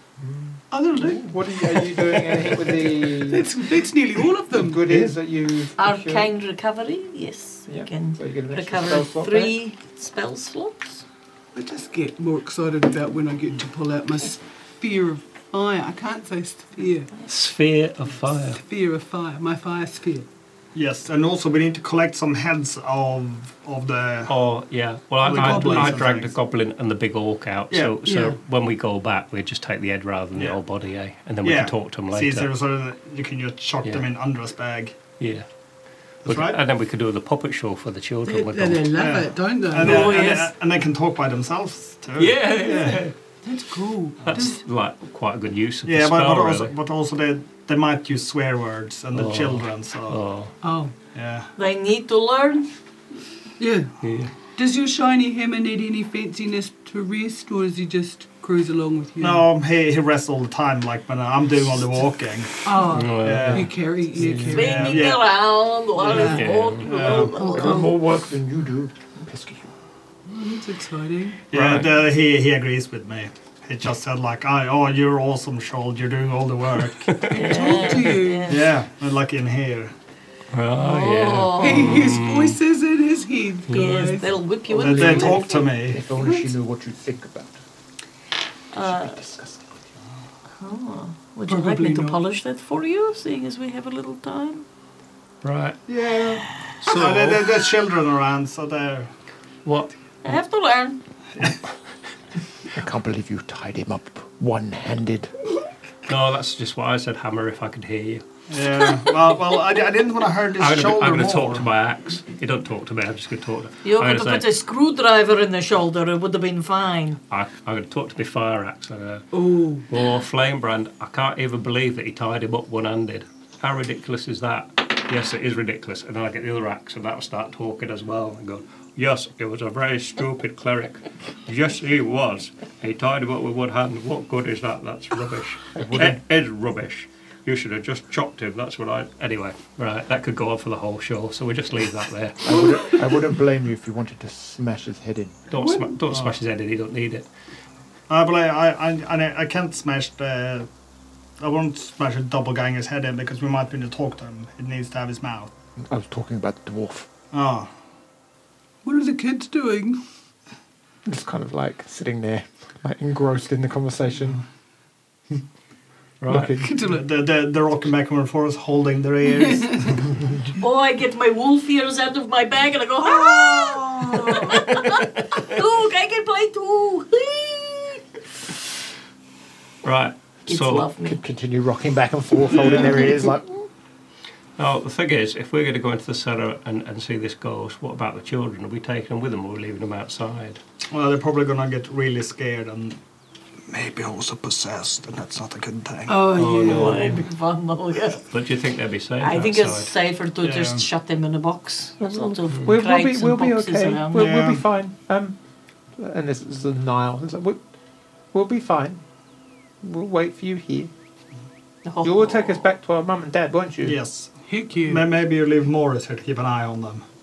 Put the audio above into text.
I don't know. What are you, are you doing anything with the That's that's nearly all of the them. goodies that you Arcane Recovery, yes. Yeah. You can So you get an extra recover spell slot three spell slots. I just get more excited about when I get to pull out my sphere of fire. I can't say sphere. Sphere of fire. Sphere of fire. My fire sphere. Yes, and also we need to collect some heads of of the. Oh yeah. Well, I, Or the I, goblins I and dragged the things. goblin and the big orc out. So Yeah. so Yeah. when we go back, we just take the head rather than the Yeah. whole body, eh? And then we can talk to them It's later. easier so that you can just chuck them Yeah. in under a bag. yeah. That's We- right. And then we could do the puppet show for the children. They, with they, they them. love Yeah. it, don't they? And, they- Oh, and they- yes. and they can talk by themselves too. Yeah, yeah. That's cool. Does- That's like quite a good use of the Yeah, but, spell, but also, really. but also they, they might use swear words and the Oh. children, so. Oh, oh, Yeah. They need to learn. yeah. yeah. Does your shiny hammer need any fanciness to rest, or does he just cruise along with you? No, he, he rests all the time, like when I'm doing all the walking. Oh, Yeah. you carry, you carry. Swinging Yeah. around, lot of Yeah. walking Yeah. around. I do more work than you do. Pesky. Oh, That's exciting. Yeah, Right. the, he, he agrees with me. He just said, like, I, oh, you're awesome, Shold, you're doing all the work. Talk to you. yeah, and like in here. Oh, yeah. He has Mm. voices in his head, guys. Yes, they'll whip you They, in. they talk to me. If only she knew what you think about. It should be disgusting. Would you like me Probably to not. polish that for you, seeing as we have a little time? Right. Yeah. So there, there, So, there's children around, so they're. what? I have to learn. I can't believe you tied him up one-handed. No, that's just what I said, Hammer, if I could hear you. Yeah. well, well I, I didn't want to hurt his I'm gonna, be- shoulder I'm gonna more. talk to my axe. You don't talk to me. I'm just gonna talk to. You're I'm going to gonna put say, a screwdriver in the shoulder, it would have been fine. I, I'm gonna talk to my fire axe. I'm gonna, Oh, oh, Flamebrand! I can't even believe that he tied him up one-handed. How ridiculous is that? Yes, it is ridiculous. And then I get the other axe, and that'll start talking as well. And go, yes, it was a very stupid cleric. Yes, he was. He tied him up with one hand. What good is that? That's rubbish. it is rubbish. You should have just chopped him. That's what I. Anyway, right. That could go on for the whole show. So we just leave that there. I wouldn't, I wouldn't blame you if you wanted to smash his head in. Don't sma- don't smash his head in. He don't need it. Uh, but I, I, I, I can't smash the. I won't smash a doppelganger's head in because we might be able to talk to him. It needs to have his mouth. I was talking about the dwarf. Oh. what are the kids doing? Just kind of like sitting there, like engrossed in the conversation. Mm. Right. Looking. The, the, they're rocking back and forth, holding their ears. Oh, I get my wolf ears out of my bag and I go, ah! Look, I can play too. Right. Kids so love me. Could continue rocking back and forth, holding their ears like. now the thing is, if we're going to go into the cellar and, and see this ghost, what about the children? Are we taking them with them or are we leaving them outside? well, they're probably gonna get really scared and maybe also possessed, and that's not a good thing. Oh, yeah. I'm familiar. But do you think they'd be safe I outside? think it's safer to Yeah. just shut them in a box. Sort of We'll, we'll be, crates we'll and be boxes okay. around. We'll, we'll be Yeah. fine. Um, and this is the Nile. It's like, we'll, we'll be fine. We'll wait for you here. Oh. You will take us back to our mum and dad, won't you? yes. Heck yeah. May- Maybe you leave Morris here to keep an eye on them.